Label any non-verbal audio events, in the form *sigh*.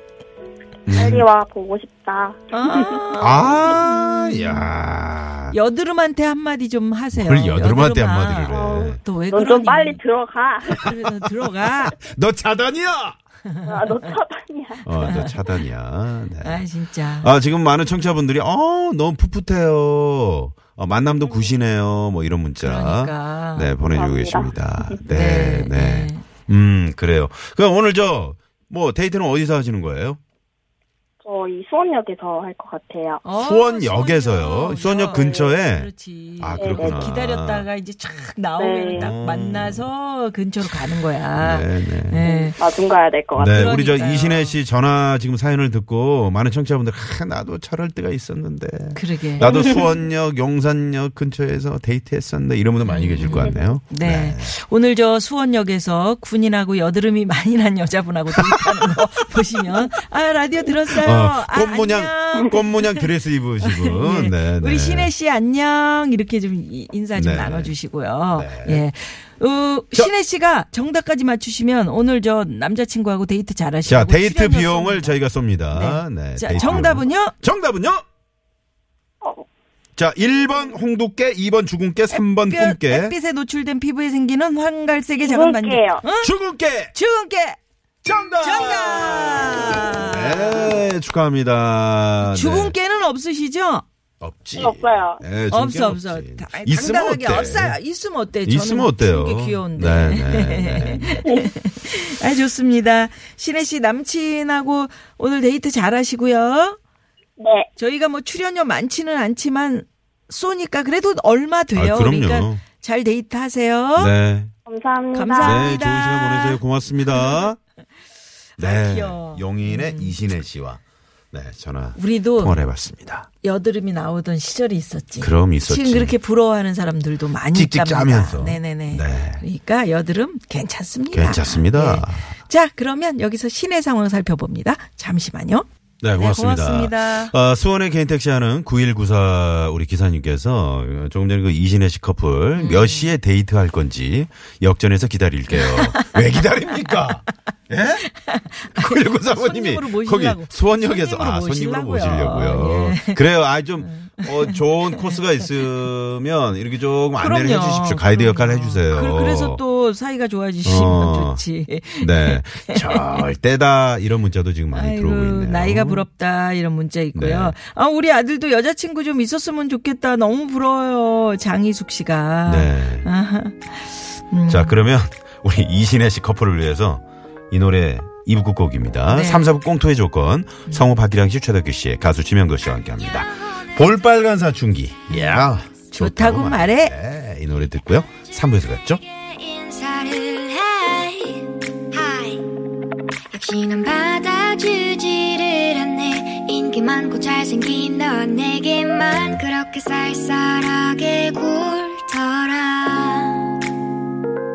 음. 빨리 와 보고 싶다. 아, 아, 야. 여드름한테 한마디 좀 하세요. 어, 그걸 여드름한테 한마디를 해. 또왜 넌 그러니? 좀 빨리 들어가. 그래, 너 들어가. 너 차단이야! 아, 너 차단이야. 어, 너 차단이야. 아 네. 진짜. 아, 지금 많은 청취자분들이, 어, 너무 풋풋해요. 어, 만남도 구시네요. 뭐 이런 문자. 그러니까. 네, 보내주고 감사합니다. 계십니다. 네, 네. 음, 그래요. 그럼 오늘 저, 뭐, 데이트는 어디서 하시는 거예요? 어, 저이 수원역에서 할 것 같아요. 어, 수원역에서요? 수원역 근처에? 그렇지. 아, 네, 그렇구나. 네, 기다렸다가 이제 착 나오면 네. 딱 음. 만나서 근처로 가는 거야. 네, 네. 네. 마중 가야 될 것 같아요. 네, 우리 저 그러니까요. 이신혜 씨 전화 지금 사연을 듣고 많은 청취자분들, 아, 나도 저럴 때가 있었는데. 그러게. 나도 수원역, 용산역 근처에서 데이트했었는데 이런 분들 많이 계실 것 같네요. 네. 오늘 저 *laughs* 수원역에서 군인하고 여드름이 많이 난 여자분하고 데이트하는 거 보시면 아 라디오 들었어요. 어, 아, 꽃 모양 안녕. 꽃 모양 드레스 입으시고. *laughs* 네. 네, 우리 네. 신혜 씨 안녕 이렇게 좀 이- 인사 좀 네. 나눠주시고요. 네. 예. 어, 저- 신혜 씨가 정답까지 맞추시면 오늘 저 남자친구하고 데이트 잘하시고 자, 데이트 비용을 저희가 쏩니다. 네. 자, 데이트 비용. 정답은요? 정답은요? 자, 1번 홍두깨, 2번 주근깨, 3번 그 꿈깨. 햇빛에 노출된 피부에 생기는 황갈색의 작은 반지. 어? 죽을게요. 주근깨 주근깨 정답! 정답. 네, 축하합니다. 네. 주근깨는 없으시죠? 없지. 없어요. 네, 주근깨는 없어 없어. 없지. 다- 아니, 있으면 당당하게 어때? 없어요. 있으면 어때? 저는 있으면 어때요? 주근깨 귀여운데. 네, 네, 네. *laughs* 아, 좋습니다. 신혜 씨 남친하고 오늘 데이트 잘 하시고요. 네. 저희가 뭐 출연료 많지는 않지만 쏘니까 그래도 얼마 돼요. 아, 러니 그럼요. 까잘 데이트 하세요. 네. 감사합니다. 감사합니다. 아, 네, 좋은 시간 보내세요. 고맙습니다. 네. 귀여워. 음. 용인의 이신혜 씨와 네, 전화 우리도 통화를 해봤습니다. 여드름이 나오던 시절이 있었지. 그럼 있었지. 지금 그렇게 부러워하는 사람들도 많이 찍찍 있답니다. 짜면서. 네네네. 네. 그러니까 여드름 괜찮습니다. 괜찮습니다. 네. 자, 그러면 여기서 시내 상황 살펴봅니다. 잠시만요. 네, 고맙습니다. 고맙습니다. 아, 수원의 개인 택시하는 9194 우리 기사님께서 조금 전에 그 이신혜 씨 커플 음. 몇 시에 데이트할 건지 역전해서 *laughs* 기다릴게요. 왜 기다립니까? 예? 9194번님이 손님으로 모시려고. 거기 수원역에서 아, 손님으로 손님으로 모시려고요. 모시려고요. 예. 음. 그래요. 아, 좀 어, 좋은 코스가 있으면 이렇게 조금 안내를 그럼요. 해 주십시오. 가이드 그럼요. 역할을 해 주세요. 그, 그래서 또 사이가 좋아지시면 어. 좋지. *laughs* 네. 절대다 이런 문자도 지금 많이 아이고, 들어오고 있네요. 나이가 부럽다 이런 문자 있고요. 네. 아 우리 아들도 여자친구 좀 있었으면 좋겠다. 너무 부러워요. 장희숙 씨가. 네. 아하. 음. 자, 그러면 우리 이신혜 씨 커플을 위해서 이 노래 2부 끝곡입니다. 네. 3, 4부 꽁토의 조건, 성우 박기량 씨, 최덕규 씨, 가수 지명도 씨와 함께 합니다. 볼빨간 사춘기. 야 좋다고 말해. 네, 이 노래 듣고요. 3부에서 뵙죠. 인사를 해 역시난 받아주지를 않네 인기 많고 잘생긴 넌 내게만 그렇게 쌀쌀하게 굴